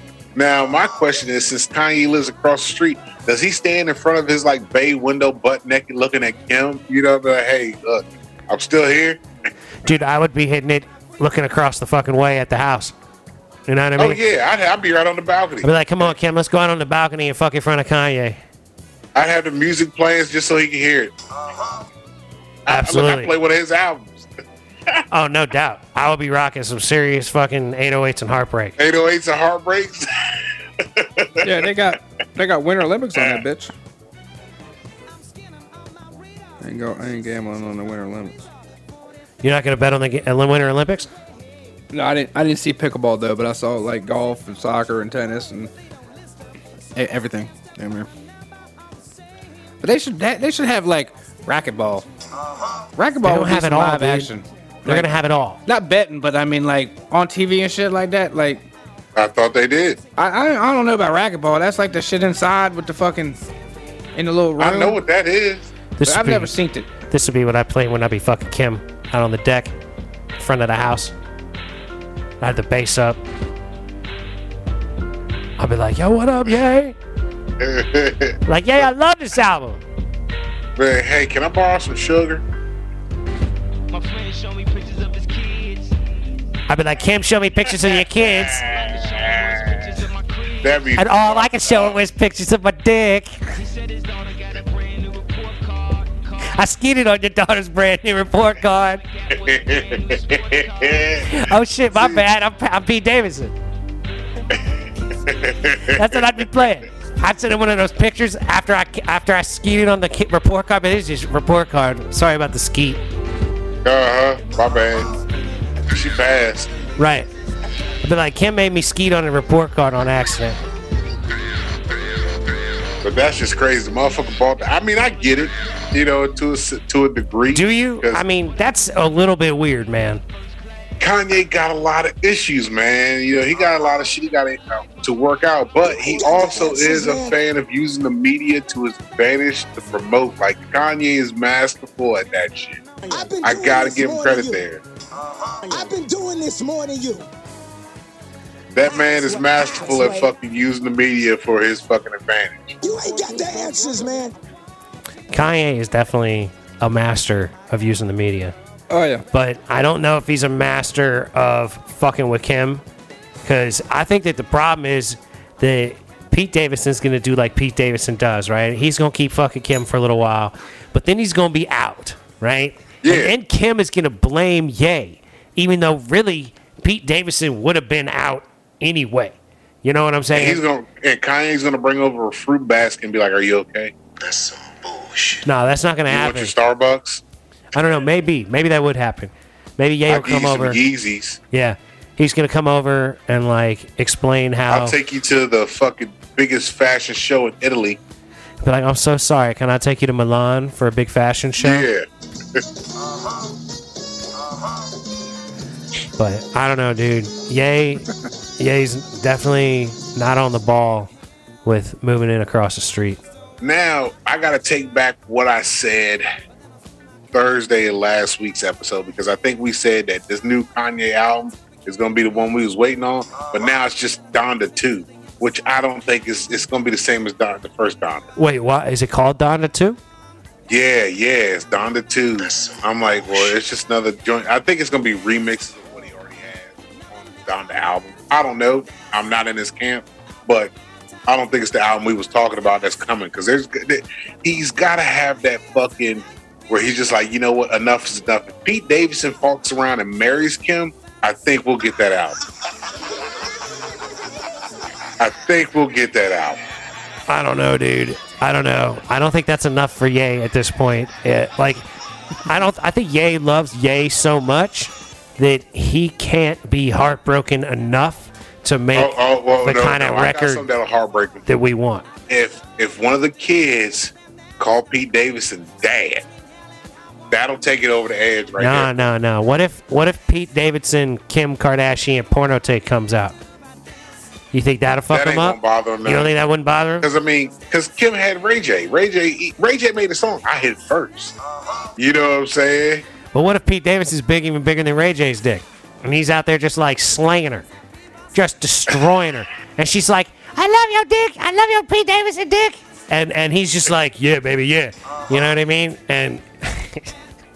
Now, my question is, since Kanye lives across the street, does he stand in front of his like bay window, butt naked, looking at Kim? You know, be like, hey, look, I'm still here. Dude, I would be hitting it looking across the fucking way at the house. You know what I mean? oh yeah, I'd, I'd be right on the balcony. I'd be like, come on, Kim, let's go out on the balcony and fuck in front of Kanye. I'd have the music playing just so he can hear it. I, look, I Absolutely. play one of his albums, Oh, no doubt. I would be rocking some serious fucking 808s and heartbreak. 808s and Heartbreaks. yeah, they got they got Winter Olympics on that bitch. I ain't go. I ain't gambling on the Winter Olympics. You're not going to bet on the ga- uh, Winter Olympics? No, I didn't. I didn't see pickleball though, but I saw like golf and soccer and tennis and e- everything. Damn near. But they should they they should have like racquetball. They Racquetball don't would have have be it some all, live dude. action. They're going to have it all. Not betting, but I mean like on TV and shit like that. Like I thought they did. I I, I don't know about racquetball. That's like the shit inside with the fucking in the little room. I know what that is. This But would I've be, never seen it. This would be what I play when I be fucking Kim out on the deck in front of the house. I had the bass up. I'd be like, yo, what up, yay? Man, Like, yay, I love this album. hey, can I borrow some sugar? My friend showed me pictures of his kids. I'd be like, Kim, show me pictures of your kids. Pictures of my crib. That'd be And all I could show him was pictures of my dick. He said his daughter got a brand new report card. Called I skeeted on your daughter's brand new report card. that was a brand new sports car. Oh shit, my bad. I'm, I'm Pete Davidson. That's what I'd be playing. I'd send him one of those pictures after I after I skeeted on the ki- report card. But it's just report card. Sorry about the skeet. uh huh. My bad. She passed. Right. I'd be like, Kim made me skeet on a report card on accident. But that's just crazy. The motherfucker bought. The, I mean, I get it, you know, to a s- to a degree. Do you? 'Cause I mean, that's a little bit weird, man. Kanye got a lot of issues, man. You know, he got a lot of shit he got to- to work out. But he also is a fan of using the media to his advantage to promote. Like Kanye is masterful at that shit. I've been I doing gotta this give him more credit than you. there. I've been doing this more than you. That man is masterful at fucking using the media for his fucking advantage. You ain't got the answers, man. Kanye is definitely a master of using the media. Oh yeah. but I don't know if he's a master of fucking with Kim Because I think that the problem is that Pete Davidson's going to do like Pete Davidson does, right? He's going to keep fucking Kim for a little while, but then he's going to be out, right? Yeah. And then Kim is going to blame Ye, even though really Pete Davidson would have been out anyway. You know what I'm saying? And he's gonna and Kanye's gonna bring over a fruit basket and be like, "Are you okay? That's some bullshit. no, that's not going to You want happen. your Starbucks? I don't know. Maybe. Maybe that would happen. Maybe Ye I'll will give come you over. some Yeezys. Yeah. He's going to come over and like explain how. I'll take you to the fucking biggest fashion show in Italy. be like, I'm so sorry. Can I take you to Milan for a big fashion show? Yeah, But I don't know, dude. Yay. Ye's definitely not on the ball with moving in across the street. Now I gotta take back what I said Thursday in last week's episode because I think we said that this new Kanye album is gonna be the one we was waiting on, but now it's just Donda Two, which I don't think is it's gonna be the same as Don, the first Donda. Wait, what? Is it called Donda 2? Yeah, yeah, it's Donda 2. That's- I'm like, well, it's just another joint. I think it's gonna be remixes of what he already had on the Donda album. I don't know. I'm not in his camp, but I don't think it's the album we was talking about that's coming because there's he's gotta have that fucking where he's just like, you know what, enough is enough. If Pete Davidson fucks around and marries Kim, I think we'll get that album. I think we'll get that album. I don't know, dude. I don't know. I don't think that's enough for Ye at this point. Yeah, like, I don't. I think Ye loves Ye so much that he can't be heartbroken enough to make Oh, oh, well, the no, kind no, of I got something record that'll heartbreak him. that we want. if if one of the kids call Pete Davidson dad, that'll take it over the edge right no, there. no, no. What if what if Pete Davidson, Kim Kardashian porno tape comes out? You think that'll fuck That him ain't gonna up? bother him. You don't think that wouldn't bother him? Because I mean, because Kim had Ray J. Ray J. Ray J. made a song. I hit first. You know what I'm saying? But what if Pete Davidson's big, even bigger than Ray J's dick, and he's out there just like slanging her, just destroying her, and she's like, "I love your dick. I love your Pete Davidson dick." And and he's just like, "Yeah, baby, yeah." You know what I mean? And